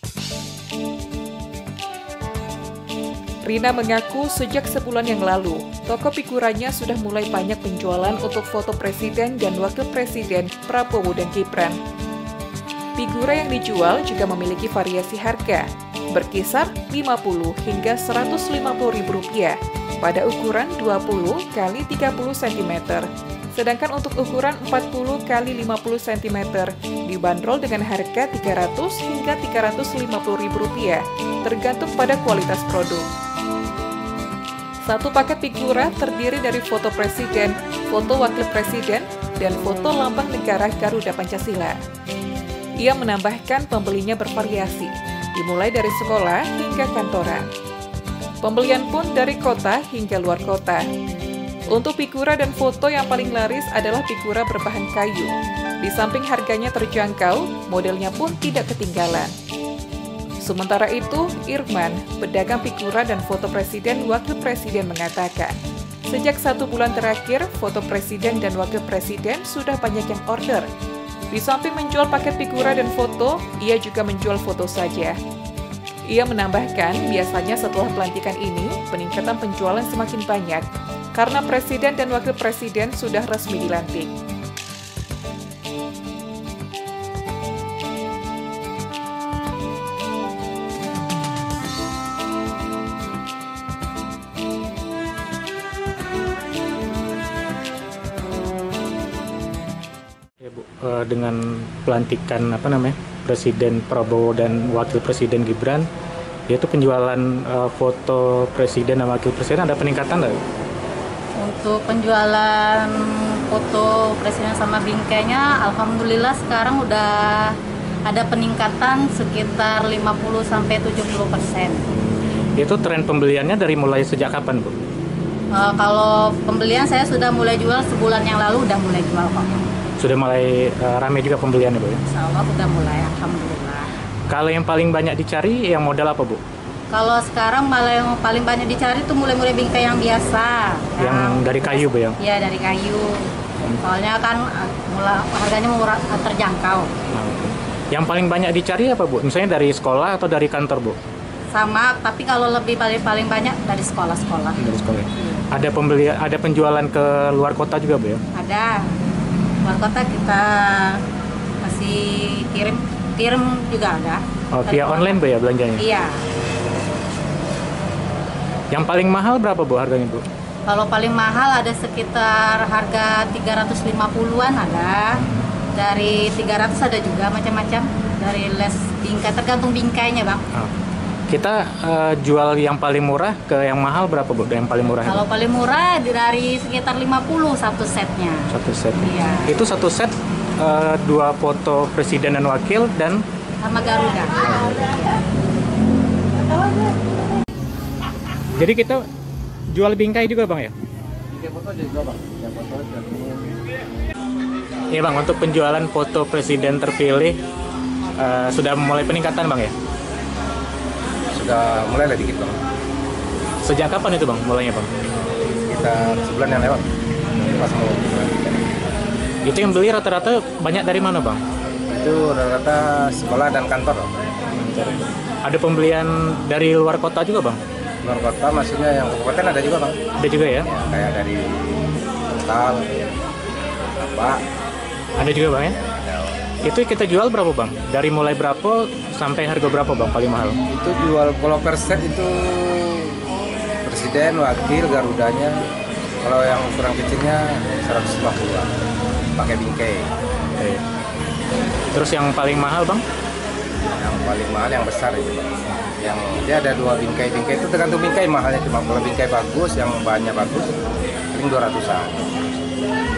Rina mengaku sejak sebulan yang lalu, toko figurannya sudah mulai banyak penjualan untuk foto presiden dan wakil presiden Prabowo dan Gibran. Figura yang dijual juga memiliki variasi harga, berkisar 50 hingga 150 ribu rupiah pada ukuran 20 kali 30 cm. Sedangkan untuk ukuran 40 kali 50 cm dibanderol dengan harga 300 hingga 350 ribu rupiah, tergantung pada kualitas produk. Satu paket figura terdiri dari foto presiden, foto wakil presiden, dan foto lambang negara Garuda Pancasila. Ia menambahkan pembelinya bervariasi, dimulai dari sekolah hingga kantoran. Pembelian pun dari kota hingga luar kota. Untuk figura dan foto yang paling laris adalah figura berbahan kayu. Di samping harganya terjangkau, modelnya pun tidak ketinggalan. Sementara itu, Irman, pedagang figura dan foto presiden wakil presiden mengatakan, sejak satu bulan terakhir, foto presiden dan wakil presiden sudah banyak yang order. Di samping menjual paket figura dan foto, ia juga menjual foto saja. Ia menambahkan, biasanya setelah pelantikan ini, peningkatan penjualan semakin banyak, karena presiden dan wakil presiden sudah resmi dilantik. Uh, dengan pelantikan apa namanya Presiden Prabowo dan Wakil Presiden Gibran yaitu penjualan uh, foto Presiden dan Wakil Presiden ada peningkatan nggak? Untuk penjualan foto Presiden sama bingkainya, Alhamdulillah sekarang udah ada peningkatan sekitar 50 sampai 70 persen. Itu tren pembeliannya dari mulai sejak kapan, Bu? Uh, kalau pembelian saya sudah mulai jual sebulan yang lalu udah mulai jual kok sudah mulai uh, ramai juga pembeliannya bu ya? Insya Allah sudah mulai, alhamdulillah. Kalau yang paling banyak dicari yang modal apa bu? Kalau sekarang malah yang paling banyak dicari itu mulai-mulai bingkai yang biasa. Yang, yang dari kayu bu ya? Iya dari kayu. Hmm. Soalnya kan eh, mulai harganya murah eh, terjangkau. Nah, yang paling banyak dicari apa bu? Misalnya dari sekolah atau dari kantor bu? Sama, tapi kalau lebih paling paling banyak dari sekolah-sekolah. Dari sekolah. Hmm. Ada pembeli, ada penjualan ke luar kota juga bu ya? Ada luar kota kita masih kirim kirim juga ada. Oh via online bu ya belanjanya? Iya. Yang paling mahal berapa bu harganya bu? Kalau paling mahal ada sekitar harga 350-an ada. Dari 300 ada juga macam-macam. Dari les bingkai tergantung bingkainya bang. Oh kita uh, jual yang paling murah ke yang mahal berapa bu? Yang paling murah? Kalau paling murah dari sekitar 50 satu setnya. Satu set. Iya. Itu satu set uh, dua foto presiden dan wakil dan sama Garuda. Jadi kita jual bingkai juga bang ya? Iya bang, untuk penjualan foto presiden terpilih uh, sudah mulai peningkatan bang ya? Sudah mulai lah dikit bang. Sejak kapan itu bang mulainya bang? Kita sebulan yang lewat. Pas mau Itu yang beli rata-rata banyak dari mana bang? Itu rata-rata sekolah dan kantor. Ada pembelian dari luar kota juga bang? Luar kota maksudnya yang kabupaten ada juga bang? Ada juga ya? ya kayak dari Total, apa? Ada juga bang ya? Itu kita jual berapa bang? Dari mulai berapa sampai harga berapa bang paling mahal? Itu jual kalau per set itu presiden, wakil, garudanya. Kalau yang kurang kecilnya 150 pakai bingkai. Oke. Terus yang paling mahal bang? Yang paling mahal yang besar itu bang. Yang dia ada dua bingkai. Bingkai itu tergantung bingkai mahalnya cuma kalau bingkai bagus, yang banyak bagus, paling 200-an.